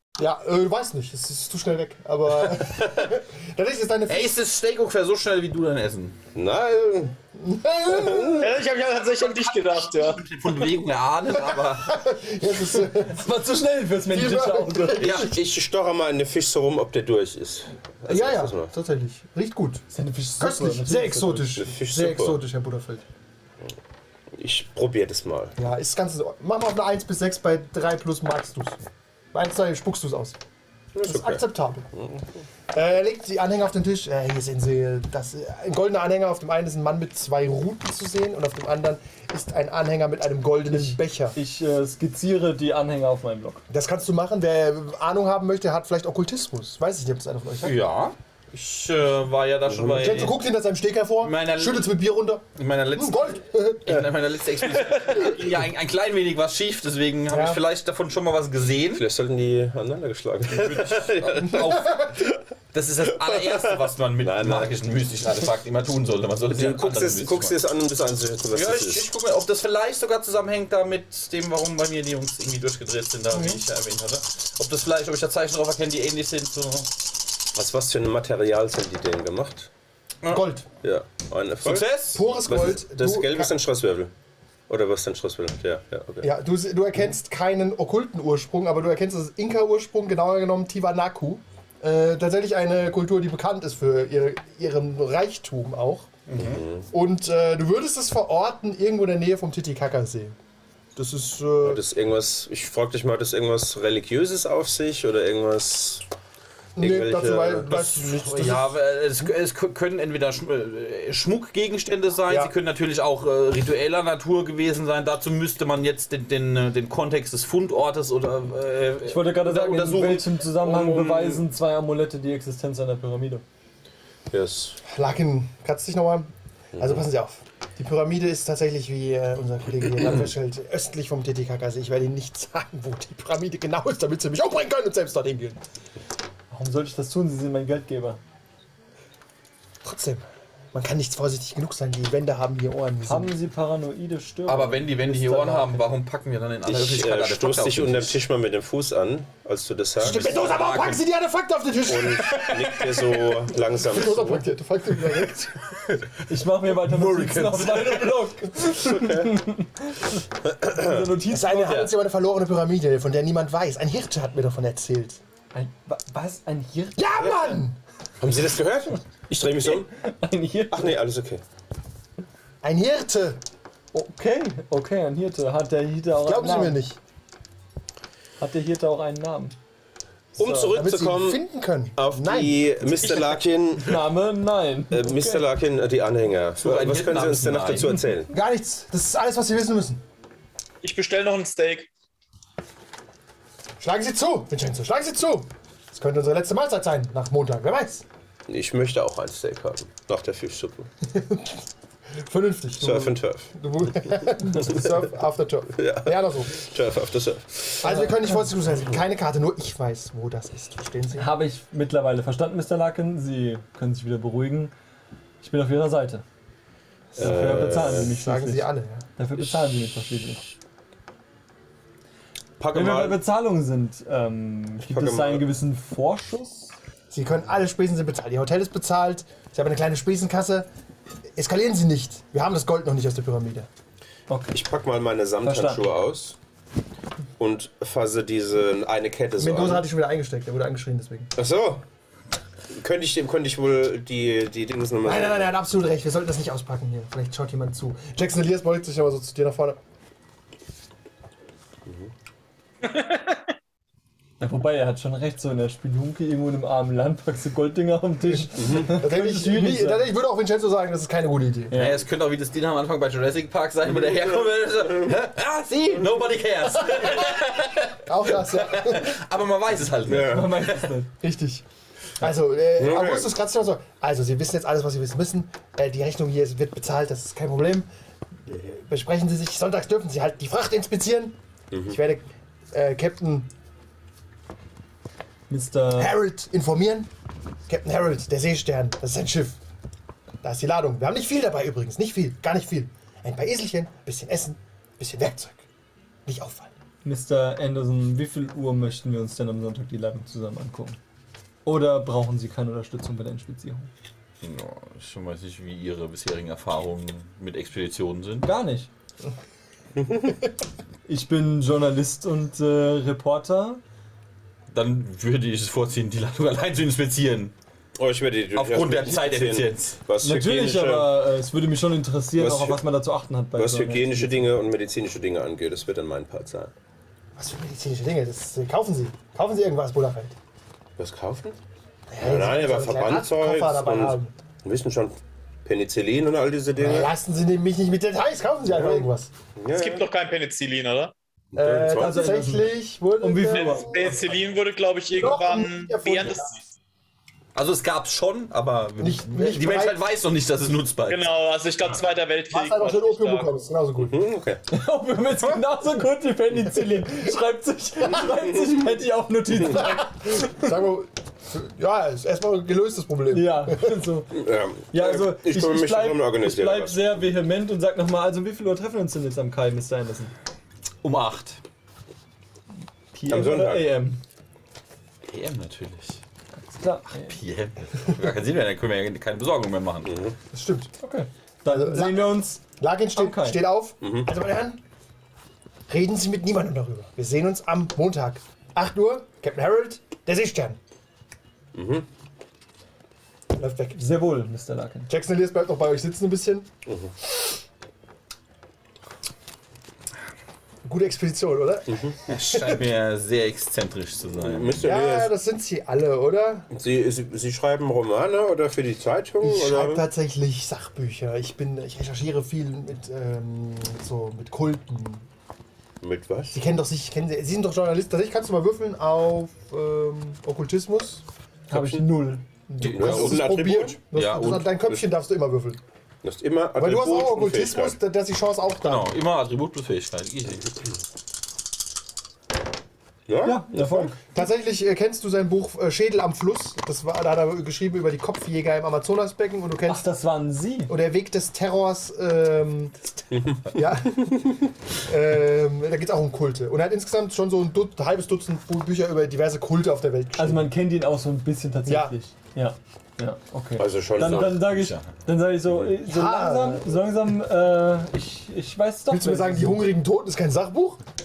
Ja, äh, weiß nicht, es ist zu schnell weg. Aber tatsächlich ist deine Ey, ist das Steak ungefähr so schnell wie du dein Essen? Nein. Ja, ich habe ja tatsächlich an dich gedacht, ja. Von Bewegung erahnen, aber Jetzt ist, äh, Das war zu schnell fürs menschliche Fieber. Auge. ja. Ich stoche mal in den Fisch so rum, ob der durch ist. Also, Als Ja, ja, erstes mal. tatsächlich. Riecht gut. Seine Fischsuppe, Köstlich, natürlich sehr ist das gut. exotisch. Eine Fischsuppe. Sehr exotisch, Herr Butterfeld. Ich probiere das mal. Ja, ist ganz in Ordnung. Mach mal auf eine 1 bis 6, bei 3 plus magst du's. Bei 1, 2 spuckst du's aus. Das ist okay. akzeptabel. Äh, Er legt die Anhänger auf den Tisch. Äh, hier sehen Sie, äh, das, äh, ein goldener Anhänger. Auf dem einen ist ein Mann mit zwei Ruten zu sehen und auf dem anderen ist ein Anhänger mit einem goldenen Becher. Ich äh, skizziere die Anhänger auf meinem Blog. Das kannst du machen. Wer Ahnung haben möchte, hat vielleicht Okkultismus. Weiß ich nicht, ob es einer von euch hat. Ja. Ich äh, war ja da schon bei. Jenso guckt hinter seinem Steg hervor, Meiner- schüttelt's mit Bier runter. In Oh meiner Hm, letzten, Gold! in meiner letzten Expedition ging ja ein, ein klein wenig was schief, deswegen habe Ja. ich vielleicht davon schon mal was gesehen. Vielleicht sollten die aneinander geschlagen werden. Auf, das ist das allererste, was man mit Nein, nein. magischen, mystischen Artefakten immer tun sollte. Man sollte Du guckst es, guckst es an, um das anzuhören, was Ja, das ich, ich ist. gucke mir, ob das vielleicht sogar zusammenhängt da mit dem, warum bei mir die Jungs irgendwie durchgedreht sind, da, Mhm. wie ich ja erwähnt hatte. Ob das vielleicht, ob ich da Zeichen drauf erkenne, die ähnlich sind. So. Aus was für einem Material sind die denn gemacht? Gold. Ja, ein Erfolg. Prozess? Pures Was Gold. ist, das Du- Gelbe ist ein Schlosswirbel. Oder was ist ein Schlosswirbel? Ja, ja, okay. Ja, du, du erkennst keinen okkulten Ursprung, aber du erkennst das Inka-Ursprung, genauer genommen Tiwanaku. Äh, tatsächlich eine Kultur, die bekannt ist für ihre, ihren Reichtum auch. Mhm. Und äh, du würdest es verorten irgendwo in der Nähe vom Titicacasee. Das ist. Äh, Hat das irgendwas, ich frage dich mal, hat das irgendwas Religiöses auf sich oder irgendwas. nee, irgendwelche- dazu wei- das- weißt du nichts. Das Oh Ja, ist- es, es können entweder Schm- äh, Schmuckgegenstände sein, Ja. sie können natürlich auch äh, ritueller Natur gewesen sein. Dazu müsste man jetzt den, den, äh, den Kontext des Fundortes oder äh, Ich wollte gerade unter- sagen, in untersuchen. welchem Zusammenhang Um- beweisen zwei Amulette die Existenz einer Pyramide? Yes. Larkin, kannst du dich nochmal. Mhm. Also passen Sie auf. Die Pyramide ist tatsächlich, wie äh, unser Kollege hier Landwischelt, östlich vom Titicacasee. Ich werde Ihnen nicht sagen, wo die Pyramide genau ist, damit Sie mich umbringen können und selbst dorthin gehen. Warum sollte ich das tun? Sie sind mein Geldgeber. Trotzdem, man kann nicht vorsichtig genug sein. Die Wände haben hier Ohren. Wir sind- Haben Sie paranoide Störungen? Aber wenn die, wenn die hier Ist Ohren danach- haben, warum packen wir dann in alle Ich Öffentlichkeit äh, Artefakte stoß auf dich den unter dem Tisch? Tisch mal mit dem Fuß an, als du das sagst. Stimmt, Mendoza, warum packen Sie die Artefakte auf den Tisch? Und nick dir so langsam. Mendoza zu. packt die Artefakte wieder weg. Ich mache mir weiter Notizen auf meinem Blog. Dieser Das Notiz eine handelt sich um eine verlorene Pyramide, von der niemand weiß. Ein Hirte hat mir davon erzählt. Ein, wa- was? Ein Hirte? Ja, Mann! Haben Sie das gehört? Ich drehe mich um. Ein Hirte? Ach nee, alles okay. Ein Hirte! Okay, okay, ein Hirte. Hat der Hirte auch Glauben einen Sie Namen? mir nicht. Hat der Hirte auch einen Namen? Um Damit Sie ihn zurückzukommen finden können. auf Nein. die Mr. Larkin, Name? Nein. äh, Mr. Larkin, äh, die Anhänger. ein Was können Sie uns denn noch Nein. dazu erzählen? Gar nichts. Das ist alles, was Sie wissen müssen. Ich bestelle noch ein Steak. Schlagen Sie zu, Vincenzo, schlagen Sie zu! Das könnte unsere letzte Mahlzeit sein, nach Montag, wer weiß. Ich möchte auch ein Steak haben. Nach der Fischsuppe. Vernünftig. Du, Surf and Turf. du, surf after turf. Ja. ja, oder so. Turf after Surf. Also wir können nicht vorsichtig sein. Keine Karte, nur ich weiß, wo das ist. Verstehen Sie? Habe ich mittlerweile verstanden, Mr. Larkin. Sie können sich wieder beruhigen. Ich bin auf Ihrer Seite. Dafür bezahlen Sie mich Sagen Sie schließlich. alle. Ja. Dafür bezahlen Sie mich doch schließlich. Packe Wenn wir bei mal. Bezahlung sind, ähm, gibt packe es da mal- einen gewissen Vorschuss? Sie können alle Spesen sind bezahlt. Ihr Hotel ist bezahlt. Sie haben eine kleine Spesenkasse. Eskalieren Sie nicht. Wir haben das Gold noch nicht aus der Pyramide. Okay. Ich pack mal meine Samthandschuhe aus und fasse diese eine Kette so Mendoza an. hatte ich schon wieder eingesteckt. Er wurde angeschrien deswegen. Ach so. Könnte ich, könnte ich wohl die, die Dings nochmal. Nein, nein, nein, er hat absolut recht. Wir sollten das nicht auspacken hier. Vielleicht schaut jemand zu. Jackson Elias beugt sich aber so zu dir nach vorne. Ja, wobei, er hat schon recht, so in der Spielhunke irgendwo in einem armen Land packst du Golddinger am Tisch. Das hätte ich, schwierig nie, sein. ich würde auch Vincenzo sagen, das ist keine gute Idee. Naja, es könnte auch wie das Ding am Anfang bei Jurassic Park sein, wo der herkommt. und so, "Hä? Ah, sie, nobody cares. Auch das, ja. Aber man weiß es halt nicht. Ja. Man meint es nicht. Richtig. Also, äh, Okay. Augustus kratzt sich noch so. Also, Sie wissen jetzt alles, was Sie wissen müssen. Äh, die Rechnung hier ist- wird bezahlt, das ist kein Problem. Äh, besprechen Sie sich. Sonntags dürfen Sie halt die Fracht inspizieren. Ich werde äh, Captain Mr. Harold informieren. Captain Harold, der Seestern, das ist ein Schiff. Da ist die Ladung. Wir haben nicht viel dabei übrigens. Nicht viel, gar nicht viel. Ein paar Eselchen, bisschen Essen, bisschen Werkzeug. Nicht auffallen. Mr. Anderson, wie viel Uhr möchten wir uns denn am Sonntag die Ladung zusammen angucken? Oder brauchen Sie keine Unterstützung bei der Inspizierung? Ja, Ich weiß nicht, wie Ihre bisherigen Erfahrungen mit Expeditionen sind. Gar nicht. ich bin Journalist und äh, Reporter. Dann würde ich es vorziehen, die Ladung allein zu inspizieren. Oh, ich werde die Aufgrund der ich werde die Zeiteffizienz. Was Natürlich, hygienische- aber äh, es würde mich schon interessieren, Was auch, auf für- was man da zu achten hat bei Was so einer- hygienische Dinge und medizinische Dinge angeht, das wird dann mein Part sein. Was für medizinische Dinge. Das, äh, kaufen Sie. Kaufen Sie irgendwas, Bullerfeld. Was kaufen? Ja, nein, aber Verbandzeug dabei und- haben. Wir wissen schon Penicillin und all diese Ja, Dinge. Lassen Sie mich nicht mit Details, kaufen Sie einfach Ja. irgendwas. Ja, Es gibt noch kein Penicillin, oder? Äh, 20. tatsächlich wurde. Um wie viel der- Uhr? Penicillin wurde, glaube ich, irgendwann nicht erfunden. während des. Also es gab es schon, aber Nicht- nicht die bereit- Menschheit weiß noch nicht, dass es nutzbar ist. Genau, also ich glaube, Zweiter Weltkrieg. Hast einfach war schön nicht Opium da. bekommen, ist genauso gut. Hm, okay. Ob wir jetzt genauso gut wie Penicillin. Schreibt sich, schreibt sich Patty auf Notizen. Sagen wir, ja, ist erstmal gelöstes Problem. Ja, so. Ähm, Ja, also ich, ich, kümmere mich bleib, darum, ich organisiere bleib das. sehr vehement und sag nochmal, also wie viel Uhr treffen wir uns denn jetzt am Kai, Mr. Anderson? Um 8. PM Am Sonntag. oder AM? PM natürlich. Klar. PM. Gar keinen Sinn mehr, dann können wir ja keine Besorgung mehr machen. Das stimmt. Okay. Dann Also, sehen wir uns. Lakin steht, Okay. steht auf. Also, meine Herren, reden Sie mit niemandem darüber. Wir sehen uns am Montag. 8 Uhr, Captain Harold, der Seestern. Läuft weg. Sehr wohl, Mr. Larkin. Jackson Elias bleibt noch bei euch sitzen ein bisschen. Gute Expedition, oder? Es scheint mir sehr exzentrisch zu sein. Mr. Ja, Lewis, das sind sie alle, oder? Sie, Sie, Sie schreiben Romane oder für die Zeitung? Ich schreibe Oh, Oder? tatsächlich Sachbücher. Ich bin, ich recherchiere viel mit ähm, so mit Kulten. Mit was? Sie kennen doch sich, kennen sie, sie sind doch Journalist. Tatsächlich kannst du mal würfeln auf ähm, Okkultismus. Habe ich null. Die, Kannst du das ist das ein probieren? Attribut. Das, Ja, das, und- dein Köpfchen darfst du immer würfeln. Das ist immer Attribut Weil du hast auch und Okkultismus, Fähigkeit. da, da ist die Chance auch da. Genau, immer Attribut plus Fähigkeit. Easy. Ja? Ja, Erfolg. Tatsächlich äh, kennst du sein Buch äh, Schädel am Fluss. Das war, da hat er geschrieben über die Kopfjäger im Amazonasbecken und du Ach, kennst das waren Sie. Und der Weg des Terrors, ähm, ja, ähm, da geht es auch um Kulte. Und er hat insgesamt schon so ein, Dut ein halbes Dutzend Bu- Bücher über diverse Kulte auf der Welt geschrieben. Also man kennt ihn auch so ein bisschen tatsächlich. Ja. Ja, okay. Also schon Dann, so. dann sage ich, Ja. dann sag ich so, äh, so Ja. langsam, so langsam, äh, ich, ich weiß doch. Willst du mir wer sagen, Sie die sind. hungrigen Toten ist kein Sachbuch?